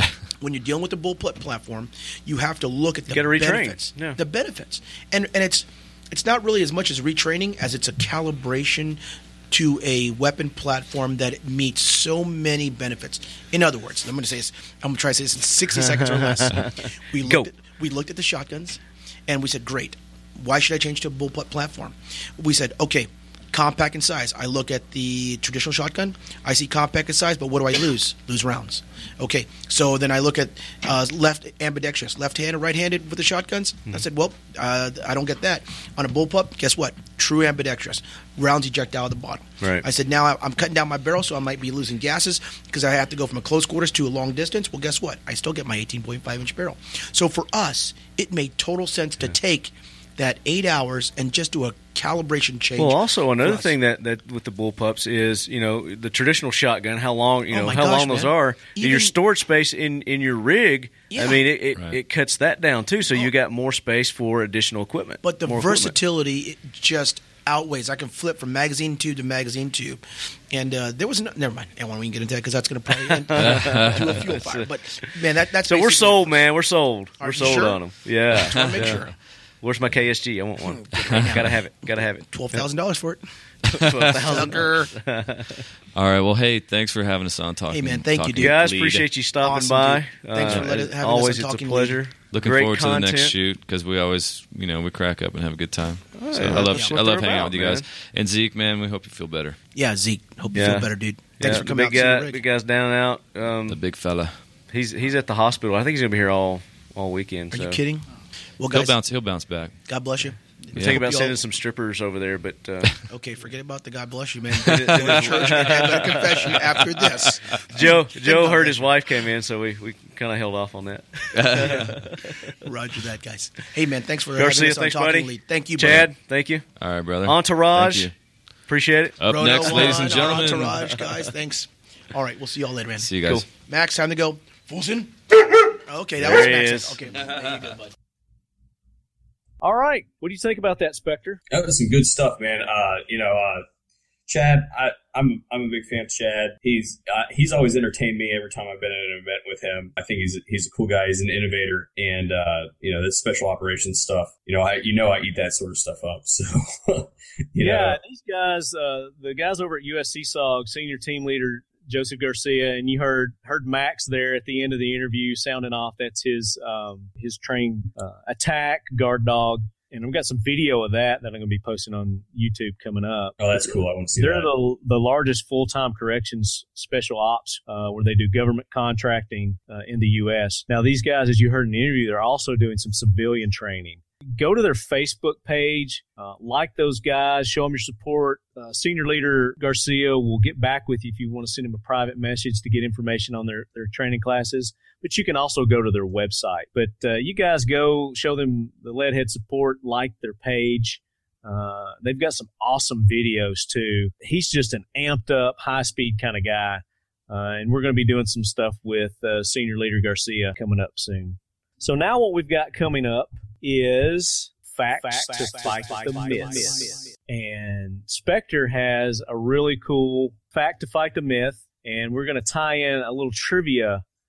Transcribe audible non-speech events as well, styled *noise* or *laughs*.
when you're dealing with the bullpup platform, you have to look at the gotta retrain. benefits. Yeah. The benefits, and and it's it's not really as much as retraining as it's a calibration to a weapon platform that meets so many benefits. In other words, I'm going to say this. I'm going to try to say this *laughs* in 60 seconds or less. We looked Go. At, we looked at the shotguns, and we said, "Great, why should I change to a bullpup platform?" We said, "Okay." Compact in size. I look at the traditional shotgun. I see compact in size, but what do I lose? Lose rounds. Okay, so then I look at uh, left ambidextrous, left-handed, right-handed with the shotguns. Mm-hmm. I said, well, uh, I don't get that on a bullpup. Guess what? True ambidextrous, rounds eject out of the bottom. Right. I said, now I- I'm cutting down my barrel, so I might be losing gases because I have to go from a close quarters to a long distance. Well, guess what? I still get my 18.5 inch barrel. So for us, it made total sense to take that eight hours and just do a calibration change. Well, also for another us. thing that, that with the bullpups is you know the traditional shotgun, how long you Oh know my how gosh, long those man. are, Even- your storage space in in your rig. Yeah. Oh. I mean, it it, Right. it cuts that down too, so you got more space for additional equipment. But the more equipment. versatility it just outweighs. I can flip from magazine tube to magazine tube, and uh, there was no, never mind. And we can get into that because that's going to probably *laughs* end to a fuel fire. But man, that, that's So we're basically- sold, man. We're sold. Are we're you sold sure? on them. Yeah. wanna make Yeah. *laughs* sure. Where's my KSG? I want *laughs* one. Gotta have it. Gotta have it. Twelve thousand dollars *laughs* for it. Tucker. All right. Well, hey, thanks for having us on. Talking. Hey, man, thank you, talking dude. Guys, lead. appreciate *laughs* you stopping Awesome, by. dude. Thanks for Uh, letting- as having us on always, it's a Talking pleasure. Looking Great forward to the next content. shoot because we always, you know, we crack up and have a good time. So yeah, I love, that's sh- what I love they're hanging out about, with you guys. man. And Zeke, man, we hope you feel better. Yeah, Zeke. Hope you Yeah. feel better, dude. Thanks Yeah, for coming out. the big and seeing Guy, Rick. big guy's down and out. The Um, big fella. he's he's at the hospital. I think he's gonna be here all all weekend. Are so. you kidding? Well, He'll guys, bounce. He'll bounce *laughs* back. *laughs* God bless you. Yeah. Think about Y'all- sending some strippers over there, but *laughs* uh, Okay, forget about the God *laughs* bless you, man. Go to church and have a confession after this. Joe Think Joe about heard that. his wife came in, so we, we kind of held off on that. Roger that, guys. Hey, man, thanks for having Garcia, us on thanks, Talking buddy. Lead. Thank you, brother. Chad. Thank you. All right, brother. Entourage. Thank Appreciate it. you. Up Roto next, ladies One, and gentlemen. Entourage, guys. Thanks. All right, we'll see y'all later, man. See you guys. Cool. Max, time to go. Fusin. Okay, that was There he Max's. is. Okay, *laughs* well, there you go, bud. All right. What do you think about that, Spectre? That was some good stuff, man. Uh, you know, uh, Chad, I, I'm I'm a big fan of Chad. He's uh, he's always entertained me every time I've been at an event with him. I think he's a, he's a cool guy. He's an innovator, and uh, you know, that special operations stuff. You know, I you know I eat that sort of stuff up. *laughs* So, you yeah, know, these guys, uh, the guys over at USC SOG, senior team leader Joseph Garcia, and you heard heard Max there at the end of the interview sounding off. That's his um, his trained uh, attack guard dog, and I've got some video of that that I'm going to be posting on YouTube coming up. oh, that's cool. I want to see They're that. the the largest full time corrections special ops uh, where they do government contracting uh, in the U.S. Now these guys, as you heard in the interview, they're also doing some civilian training. Go to their Facebook page, uh, like those guys, show them your support. Uh, Senior Leader Garcia will get back with you if you want to send him a private message to get information on their, their training classes. But you can also go to their website. But uh, you guys go show them the Leadhead support, like their page, uh, they've got some awesome videos too. He's just an amped up, high speed kind of guy. Uh, and we're going to be doing some stuff with uh, Senior Leader Garcia coming up soon. So now what we've got coming up is facts, to fight, the myth. And Spectre has a really cool fact to fight the myth, and we're going to tie in a little trivia